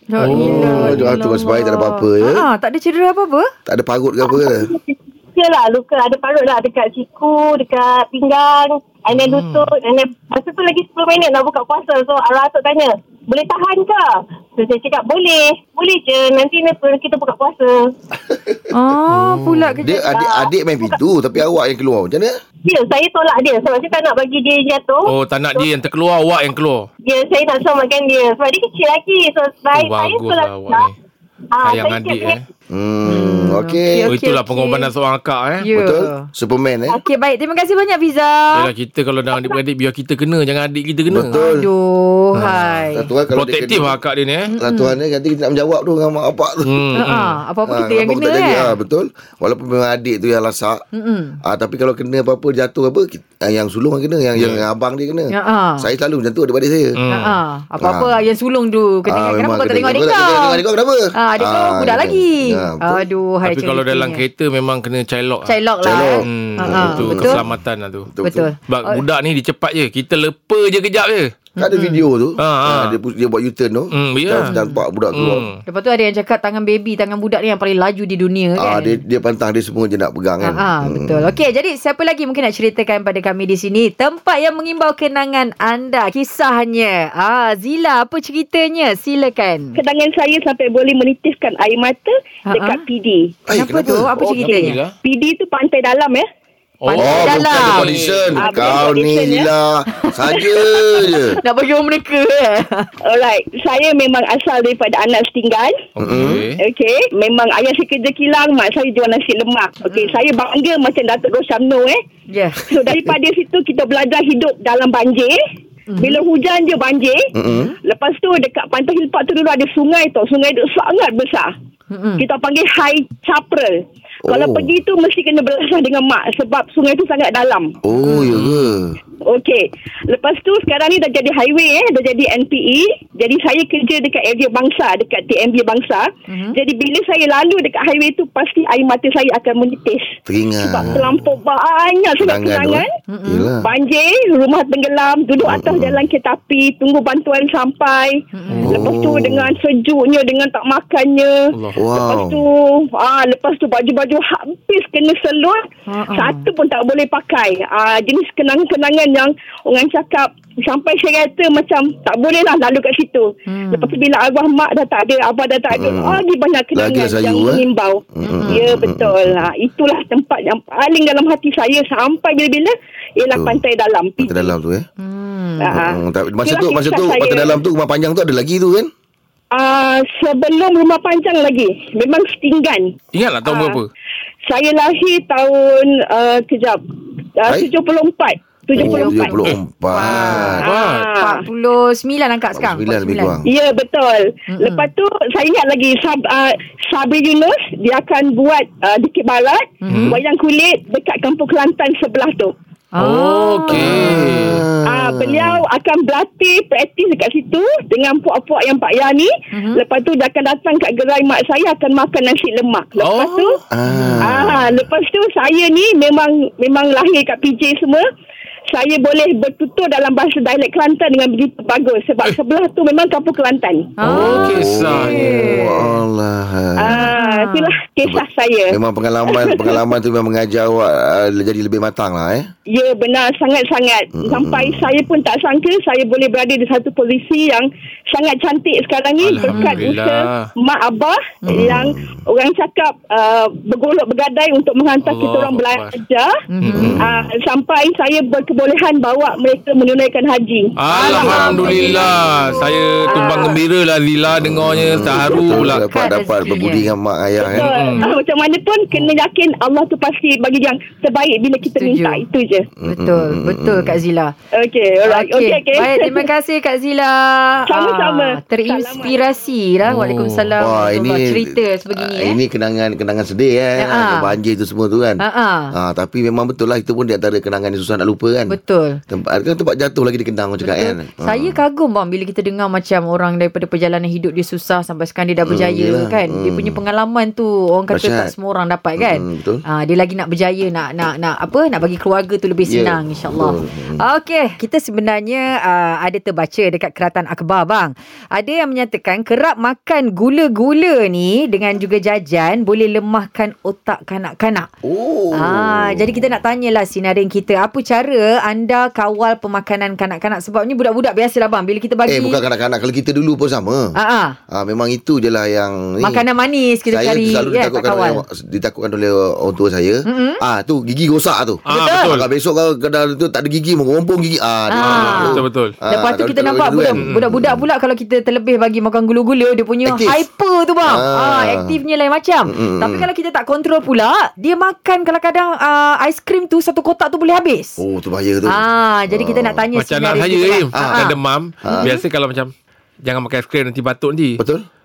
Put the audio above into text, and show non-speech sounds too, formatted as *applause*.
La Oh, ilaha doa tu illallah. sebaik, tak ada apa-apa, ya? Ah, tak ada cedera apa-apa. Tak ada parut ke apa ke? luka lah luka ada parut lah dekat siku dekat pinggang and then Hmm. lutut and then masa tu lagi 10 minit nak buka puasa so arwah atuk tanya boleh tahan ke so saya cakap boleh boleh je nanti ni pun kita buka puasa Ah, pula kerja. Hmm. Dia adik-adik main pintu tapi awak yang keluar. Macam mana? dia Ya, saya tolak dia sebab saya tak nak bagi dia jatuh Oh tak nak dia yang terkeluar Awak yang keluar dia saya nak selamatkan dia sebab dia kecil lagi so baik Oh, saya Bagus tolak lah awak dia. ni Ah, Sayang saya adik cakap, eh Hmm, okey, okey. Oh itulah okey. pengorbanan seorang akak eh Ya. Betul? Superman eh. Okey, baik. Terima kasih banyak Fiza. Yalah kita kalau dengan adik-beradik Biar kita kena Jangan adik kita kena Betul. Aduh, hai. Ah, Satu hal kalau dia Protektif kena- lah akak dia ni eh Hmm. Satu hal ni nanti kita nak menjawab tu dengan mak bapak tu. Hmm, Ah, hmm. ah, apa-apa Ah, kita yang kenapa kena tak jaga? kan. Hmm. Ah, betul. Walaupun memang adik tu yang lasak. Mm-mm. Ah, tapi kalau kena apa-apa jatuh apa ki- ah, yang sulung yang kena, yang yang abang dia kena. Ya, ah. Saya selalu macam tu daripada saya. Ha Hmm. ah, apa-apa yang sulung tu kena Ah, ah, kenapa memang kau tak kena. tengok adik Kenapa kau? tak tengok adik kau? Kenapa? Ah, adik kau Ah, budak kena. lagi. Ya, betul. Aduh, hai Tapi kalau eh. dalam kereta Memang kena cailok lah. Cai lock lah. Cailok. eh. Hmm, Ah, ah, Itu betul. keselamatan lah tu Betul. Sebab Oh. budak ni dia cepat je Kita lepa je kejap je Kan hmm. ada video tu. Ha, ha. Ah, Dia, pu- dia buat U-turn tu. Hmm, ya. Dan nampak budak tu. Hmm. Lepas tu ada yang cakap tangan baby, tangan budak ni yang paling laju di dunia kan. Ah, dia dia pantang dia semua je nak pegang kan. Ah, Hmm. betul. Okey, jadi siapa lagi mungkin nak ceritakan pada kami di sini tempat yang mengimbau kenangan anda, kisahnya. Ah, Zila, apa ceritanya? Silakan. Kenangan saya sampai boleh menitiskan air mata Ha, dekat ha. PD. Eh, Kenapa, tu? Apa Oh, ceritanya? Zila? PD tu pantai dalam eh. Oh, Dalam. bukan the condition. Ah, bukan Kau ni condition, ya. Zila. Saja je. Nak bagi orang mereka eh? *laughs* Alright, saya memang asal daripada anak setinggan. Okey. Okey, memang ayah saya kerja kilang, mak saya jual nasi lemak. Okey, saya bangga macam Datuk Rosyamno eh. Ya. So daripada situ kita belajar hidup dalam banjir. Bila hujan je banjir. Lepas tu dekat pantai Hilpak tu dulu ada sungai tau. Sungai tu sangat besar. Mm-mm. Kita panggil high chapral. Kalau Oh. pergi tu mesti kena belasah dengan mak sebab sungai tu sangat dalam. Oh, ya ke? Okey. Lepas tu sekarang ni dah jadi highway eh, dah jadi NPE. Jadi saya kerja dekat area Bangsa, dekat TMB Bangsa. Mhm. Jadi bila saya lalu dekat highway tu pasti air mata saya akan menitis. Teringat. Sebab terlampau banyak sangat Kenangan tu. kenangan. eh? Yelah. Banjir, rumah tenggelam, duduk atas jalan kereta api, tunggu bantuan sampai. Lepas tu Oh. dengan sejuknya, dengan tak makannya. Allah. Lepas Wow. tu, ah lepas tu baju-baju habis kena selut. Ha, ha. Satu pun tak boleh pakai. Ah jenis kenangan-kenangan yang orang cakap sampai saya kata macam tak boleh lah lalu kat situ. Hmm. Lepas tu bila arwah mak dah tak ada, abah dah tak ada, ah, Hmm. lagi banyak kenangan Lagi lah yang sayu, eh? mengimbau. Hmm. Ya betul. Ah itulah tempat yang paling dalam hati saya sampai bila-bila ialah Betul. pantai dalam. Mata dalam tu eh. Hmm. Ah, Hmm, tapi masa itulah tu masa kisah tu saya. mata dalam tu rumah panjang tu ada lagi tu kan? Ah sebelum rumah panjang lagi, memang setinggan. Ingat tak tahun Ah. berapa? Saya lahir tahun uh, kejap uh, Hai? 74. 74. Oh, 74. Ah. 49 angkat sekarang. 49 lebih kurang. Ya betul. Mm-mm. Mm-hmm. Lepas tu saya ingat lagi Sab, uh, Sabri Yunus dia akan buat uh, Dikit Barat Mhm. mm-hmm. wayang kulit dekat Kampung Kelantan sebelah tu. Ah. Okey. Hmm. Ah, beliau akan berlatih praktis dekat situ dengan puak-puak yang Pak Yani. Mhm. Mm-hmm. Lepas tu dia akan datang kat gerai mak saya akan makan nasi lemak. Lepas Oh. tu Ah. Ah, lepas tu saya ni memang memang lahir kat PJ semua. Saya boleh bertutur dalam bahasa dialek Kelantan dengan begitu bagus sebab sebelah tu memang kampung Kelantan. Ah. Mm, Oh, kisahnya. Oh, Allah. Ah, itulah kisah saya. Memang pengalaman pengalaman tu memang mengajar awak uh, jadi lebih matang lah eh. Ya, benar sangat-sangat. Sampai saya pun tak sangka saya boleh berada di satu posisi yang sangat cantik sekarang ni berkat Alhamdulillah. usaha mak abah yang orang cakap uh, bergolok bergadai untuk menghantar Allah kita orang Akbar. belajar. Ah, sampai saya berkebolehan bawa mereka menunaikan haji. Ah, Alhamdulillah. Saya tumbang gembira lah Lila dengarnya. Terharu Betul, pula. Dapat Dekat dapat rezekinya. berbudi dengan mak ayah kan. Betul. Ah, macam mana pun kena yakin Allah tu pasti bagi yang terbaik bila kita Setuju. minta itu je. mm, Betul, betul Kak Zila. Okey, alright. Okey, okey. Baik, *laughs* terima kasih Kak Zila. Sama-sama. Ah, terinspirasi lah. Oh. Waalaikumsalam. Wah ini warahmatullahi. Cerita sebegini ah, eh. Ini kenangan-kenangan sedih eh. Ya, ah. Ah, Banjir tu semua tu kan. Ah, ah. Ah, tapi memang betul lah itu pun di antara kenangan yang susah nak lupa kan. Betul. Tempat kan tempat jatuh lagi dikenang orang cakap kan. Betul. Saya kagum bang bila kita dengar macam orang daripada perjalanan hidup dia susah sampai sekarang dia dah berjaya yelah. kan. Dia Hmm. punya pengalaman tu orang kata Dahsyat. tak semua orang dapat kan. Hmm, betul. Ah, dia lagi nak berjaya nak nak nak apa nak bagi keluarga tu lebih Ya, senang insyaallah. betul. Hmm. Okey, kita sebenarnya uh, ada terbaca dekat Keratan Akhbar bang. Ada yang menyatakan kerap makan gula-gula ni dengan juga jajan boleh lemahkan otak kanak-kanak. Oh. Ah, jadi kita nak tanyalah sinarin kita apa cara anda kawal pemakanan kanak-kanak sebabnya budak-budak biasalah bang bila kita bagi Eh bukan kanak-kanak Kalau kita dulu pun sama ah, ah, Ah, memang itu je lah yang ni. makanan manis kita saya cari selalu kan tak ditakutkan kawal. oleh, ditakutkan oleh orang tua saya. Mm-hmm. Ah tu gigi rosak tu. Ah, betul. Kalau besok kalau kedai tu tak ada gigi mengompong gigi. Ah, Ah. dia macam tu. Betul, betul. Ah, Lepas tu kalau kita tak nampak macam tu budak, kan. budak-budak pula kalau kita terlebih bagi makan gula-gula dia punya Aktif. hyper tu bang. Ah. Ah. aktifnya lain macam. Mm-mm. Tapi kalau kita tak kontrol pula, dia makan kadang-kadang ah, aiskrim tu satu kotak tu boleh habis. Oh tu bahaya tu. Ah, jadi kita nak tanya Macam anak sinarin saya kita, ni. bang. Ah, Dah ah. demam. Biasa kalau macam. Jangan makan aiskrim nanti batuk nanti. Betul?